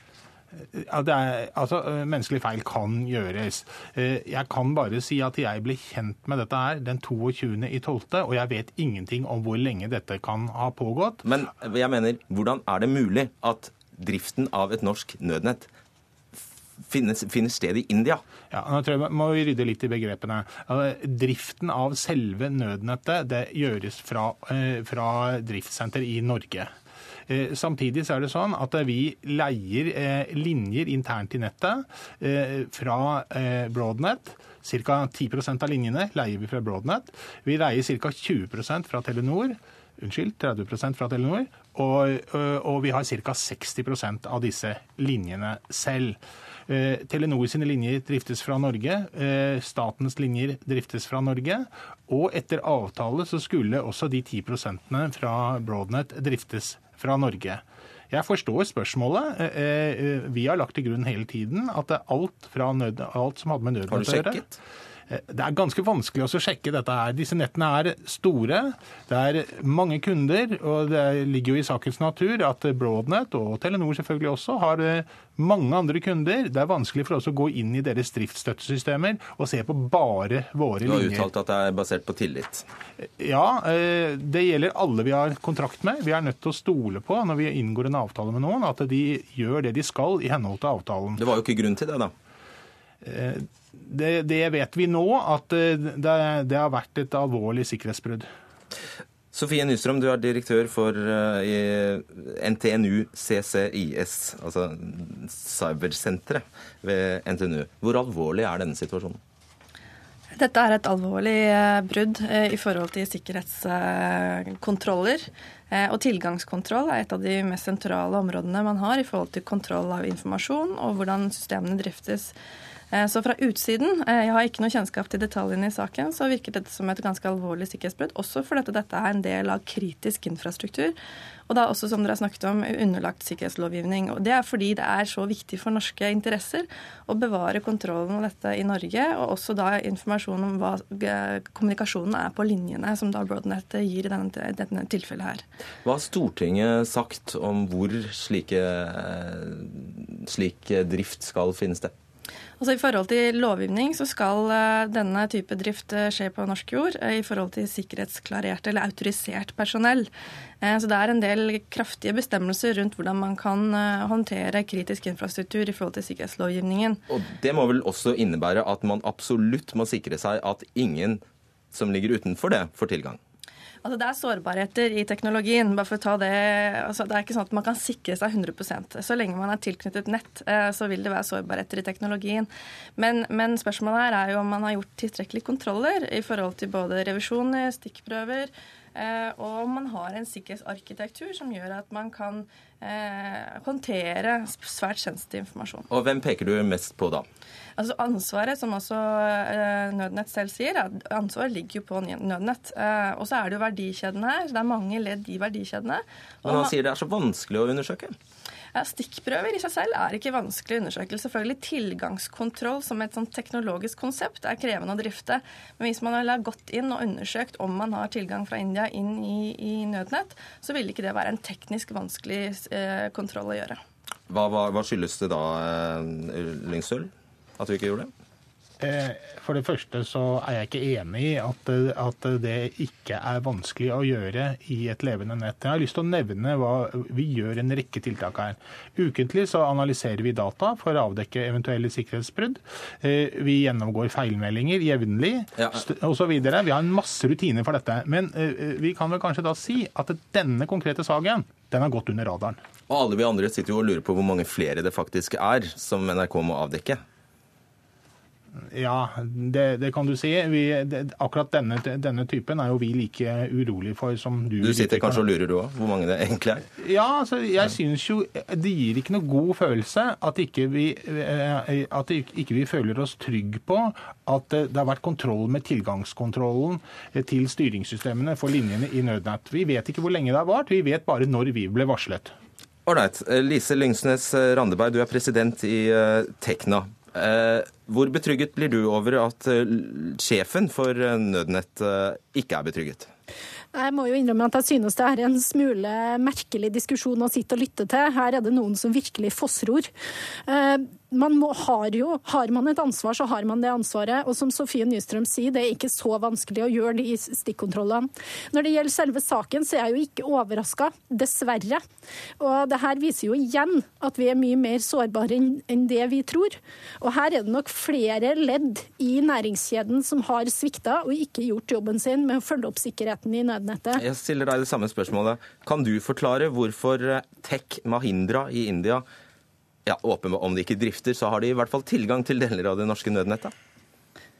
Er, altså, Menneskelig feil kan gjøres. Jeg kan bare si at jeg ble kjent med dette her den 22.12., og jeg vet ingenting om hvor lenge dette kan ha pågått. Men jeg mener, hvordan er det mulig at driften av et norsk nødnett finner, finner sted i India. Ja, nå tror jeg må vi rydde litt i begrepene. Driften av selve nødnettet det gjøres fra, eh, fra driftssenter i Norge. Eh, samtidig så er det sånn at vi leier eh, linjer internt i nettet fra Broadnet. Ca. 10% av linjene leier vi fra Broadnet. Vi leier ca. 20% fra Telenor. Unnskyld, 30% fra Telenor. Og, og vi har ca. 60% av disse linjene selv. Eh, Telenor sine linjer driftes fra Norge. Eh, statens linjer driftes fra Norge. Og etter avtale så skulle også de 10 fra Broadnet driftes fra Norge. Jeg forstår spørsmålet. Eh, vi har lagt til grunn hele tiden at alt, nød, alt som hadde med nødnett å gjøre det er ganske vanskelig å sjekke dette her. Disse nettene er store, det er mange kunder, og det ligger jo i sakens natur at Broadnet og Telenor selvfølgelig også har eh, mange andre kunder. Det er vanskelig for oss å gå inn i deres driftsstøttesystemer og se på bare våre linjer. Du har uttalt at det er basert på tillit? Ja, eh, det gjelder alle vi har kontrakt med. Vi er nødt til å stole på når vi inngår en avtale med noen, at de gjør det de skal i henhold til avtalen. Det var jo ikke grunn til det, da? Eh, det, det, vet vi nå, at eh, det, det, har vært et alvorlig sikkerhetsbrudd. Sofie Nystrøm, du er direktør for uh, NTNU CCIS, altså cybersenteret ved NTNU. Hvor alvorlig er denne situasjonen? Dette er et alvorlig eh, brudd i forhold til sikkerhetskontroller. Og tilgangskontroll er et av de mest sentrale områdene man har i forhold til kontroll av informasjon og hvordan systemene driftes. Eh, så fra utsiden, eh, jeg har ikke noe kjennskap til detaljene i saken, så virker dette som et ganske alvorlig sikkerhetsbrudd. Også fordi dette er en del av kritisk infrastruktur. Og da også, som dere har snakket om, underlagt sikkerhetslovgivning. Og det er fordi det er så viktig for norske interesser å bevare kontrollen av dette i Norge, og også da informasjon om hva eh, kommunikasjonen er på linjene, som da Broadnet gir i denne, denne tilfellet her. Hva har Stortinget sagt om hvor slike, slik drift skal finne sted? Altså I forhold til lovgivning så skal eh, denne type drift eh, skje på norsk jord eh, i forhold til sikkerhetsklarert eller autorisert personell. Så det er en del kraftige bestemmelser rundt hvordan man kan håndtere kritisk infrastruktur i forhold til sikkerhetslovgivningen. Og Det må vel også innebære at man absolutt må sikre seg at ingen som ligger utenfor det, får tilgang? Altså, det er sårbarheter i teknologien. bare for å ta Det altså, det er ikke sånn at man kan sikre seg 100% Så lenge man er tilknyttet nett, eh, så vil det være sårbarheter i teknologien. Men, men spørsmålet her er jo om man har gjort tilstrekkelige kontroller i forhold til både revisjoner, stikkprøver, og man har en sikkerhetsarkitektur som gjør at man kan eh, håndtere svært sensitiv informasjon. Og Hvem peker du mest på da? Altså Ansvaret, som også eh, Nødnett selv sier, ansvaret ligger jo på Nødnett. Eh, og så er det jo verdikjedene her. så Det er mange ledd i verdikjedene. Men han sier det er så vanskelig å undersøke? Ja, stikkprøver i seg selv er ikke vanskelig å undersøke. Selvfølgelig tilgangskontroll som et sånn teknologisk konsept er krevende å drifte. Men hvis man har gått inn og undersøkt om man har tilgang fra India inn i, i nødnett, så vil ikke det være en teknisk vanskelig eh, kontroll å gjøre. Hva, hva, hva skyldes det da, eh, Lyngsøl? at du ikke gjorde det? Eh, for det første så er jeg ikke enig i at, at, det ikke er vanskelig å gjøre i et levende nett. Jeg har lyst til å nevne hva vi gjør en rekke tiltak her. Ukentlig så analyserer vi data for å avdekke eventuelle sikkerhetsbrudd. Eh, vi gjennomgår feilmeldinger jevnlig ja. osv. Vi har en masse rutiner for dette. Men eh, vi kan vel kanskje da si at denne konkrete saken den har gått under radaren. Og alle vi andre sitter jo og lurer på hvor mange flere det faktisk er som NRK må avdekke. Ja, det, det, kan du si. Vi, det, akkurat denne, denne, typen er jo vi like urolig for som du. Du sitter kanskje og lurer du òg, hvor mange det egentlig er? Ja, altså, jeg synes jo det gir ikke noe god følelse at ikke vi, eh, at ikke vi føler oss trygge på at det har vært kontroll med tilgangskontrollen til styringssystemene for linjene i Nødnett. Vi vet ikke hvor lenge det har vart, vi vet bare når vi ble varslet. Ålreit. Lise Lyngsnes Randeberg, du er president i eh, Tekna. Eh, hvor betrygget blir du over at eh, sjefen for eh, Nødnett ikke er betrygget? Jeg må jo innrømme at jeg synes det er en smule merkelig diskusjon å sitte og lytte til. Her er det noen som virkelig fossror. Eh, man må, har jo, har man et ansvar, så har man det ansvaret. Og som Sofie Nystrøm sier, det er ikke så vanskelig å gjøre de stikkontrollene. Når det gjelder selve saken, så er jeg jo ikke overraska, dessverre. Og det her viser jo igjen at vi er mye mer sårbare enn det vi tror. Og her er det nok flere ledd i næringskjeden som har svikta og ikke gjort jobben sin med å følge opp sikkerheten i nødnettet. Jeg stiller deg det samme spørsmålet. Kan du forklare hvorfor Tech Mahindra i India ja, åpenbart, Om de ikke drifter, så har de i hvert fall tilgang til deler av det norske nødnettet?